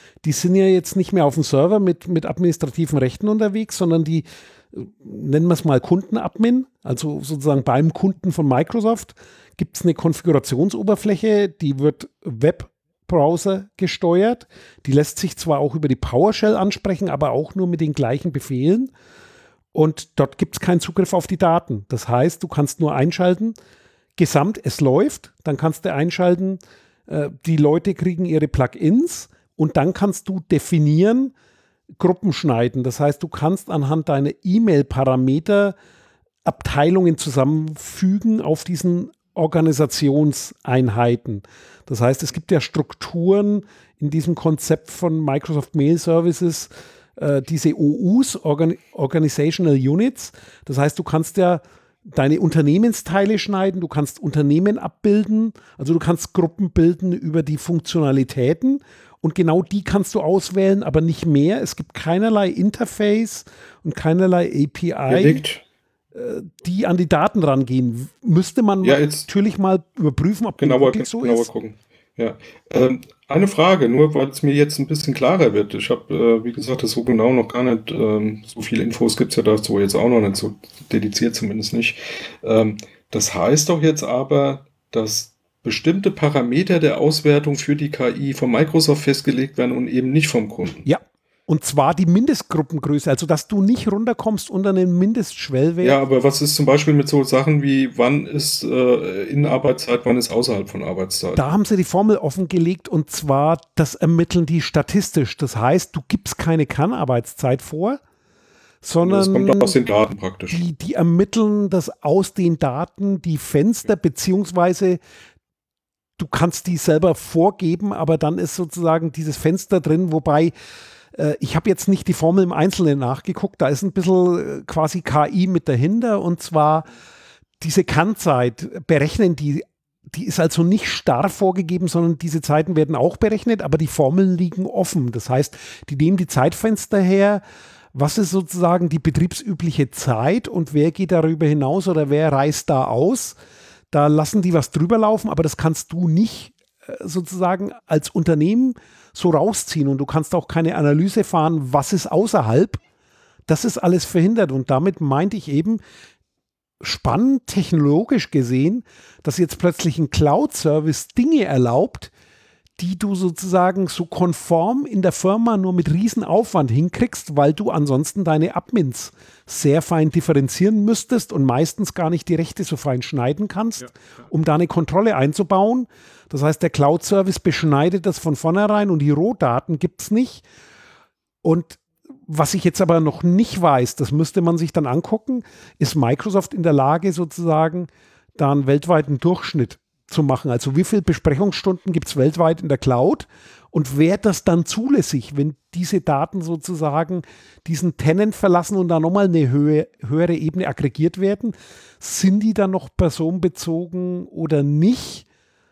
die sind ja jetzt nicht mehr auf dem Server mit, mit administrativen Rechten unterwegs, sondern die, nennen wir es mal Kundenadmin, also sozusagen beim Kunden von Microsoft, gibt es eine Konfigurationsoberfläche, die wird Webbrowser gesteuert. Die lässt sich zwar auch über die PowerShell ansprechen, aber auch nur mit den gleichen Befehlen. Und dort gibt es keinen Zugriff auf die Daten. Das heißt, du kannst nur einschalten, gesamt, es läuft, dann kannst du einschalten, äh, die Leute kriegen ihre Plugins und dann kannst du definieren, Gruppen schneiden. Das heißt, du kannst anhand deiner E-Mail-Parameter Abteilungen zusammenfügen auf diesen Organisationseinheiten. Das heißt, es gibt ja Strukturen in diesem Konzept von Microsoft Mail Services, äh, diese OUs, Organ Organizational Units. Das heißt, du kannst ja deine Unternehmensteile schneiden, du kannst Unternehmen abbilden, also du kannst Gruppen bilden über die Funktionalitäten und genau die kannst du auswählen, aber nicht mehr. Es gibt keinerlei Interface und keinerlei API, äh, die an die Daten rangehen. Müsste man ja, natürlich mal überprüfen, ob genauer, das so genauer ist. gucken. Ja, ähm, eine Frage, nur weil es mir jetzt ein bisschen klarer wird. Ich habe, äh, wie gesagt, das so genau noch gar nicht, ähm, so viele Infos gibt es ja dazu jetzt auch noch nicht, so dediziert zumindest nicht. Ähm, das heißt doch jetzt aber, dass bestimmte Parameter der Auswertung für die KI von Microsoft festgelegt werden und eben nicht vom Kunden. Ja. Und zwar die Mindestgruppengröße, also dass du nicht runterkommst unter einen Mindestschwellwert. Ja, aber was ist zum Beispiel mit so Sachen wie, wann ist äh, in Arbeitszeit, wann ist außerhalb von Arbeitszeit? Da haben sie die Formel offengelegt und zwar, das ermitteln die statistisch. Das heißt, du gibst keine Kernarbeitszeit vor, sondern das kommt aus den Daten praktisch. Die, die ermitteln das aus den Daten, die Fenster, beziehungsweise du kannst die selber vorgeben, aber dann ist sozusagen dieses Fenster drin, wobei äh, ich habe jetzt nicht die Formel im Einzelnen nachgeguckt, da ist ein bisschen äh, quasi KI mit dahinter und zwar diese Kannzeit berechnen die die ist also nicht starr vorgegeben, sondern diese Zeiten werden auch berechnet, aber die Formeln liegen offen. Das heißt, die nehmen die Zeitfenster her, was ist sozusagen die betriebsübliche Zeit und wer geht darüber hinaus oder wer reist da aus? Da lassen die was drüber laufen, aber das kannst du nicht äh, sozusagen als Unternehmen so rausziehen und du kannst auch keine Analyse fahren, was ist außerhalb. Das ist alles verhindert und damit meinte ich eben, spannend technologisch gesehen, dass jetzt plötzlich ein Cloud-Service Dinge erlaubt, die du sozusagen so konform in der Firma nur mit Riesenaufwand hinkriegst, weil du ansonsten deine Admins sehr fein differenzieren müsstest und meistens gar nicht die Rechte so fein schneiden kannst, ja, ja. um da eine Kontrolle einzubauen. Das heißt, der Cloud-Service beschneidet das von vornherein und die Rohdaten gibt es nicht. Und was ich jetzt aber noch nicht weiß, das müsste man sich dann angucken, ist Microsoft in der Lage, sozusagen da einen weltweiten Durchschnitt zu machen. Also wie viele Besprechungsstunden gibt es weltweit in der Cloud und wäre das dann zulässig, wenn diese Daten sozusagen diesen Tenant verlassen und da nochmal eine Höhe, höhere Ebene aggregiert werden? Sind die dann noch personenbezogen oder nicht?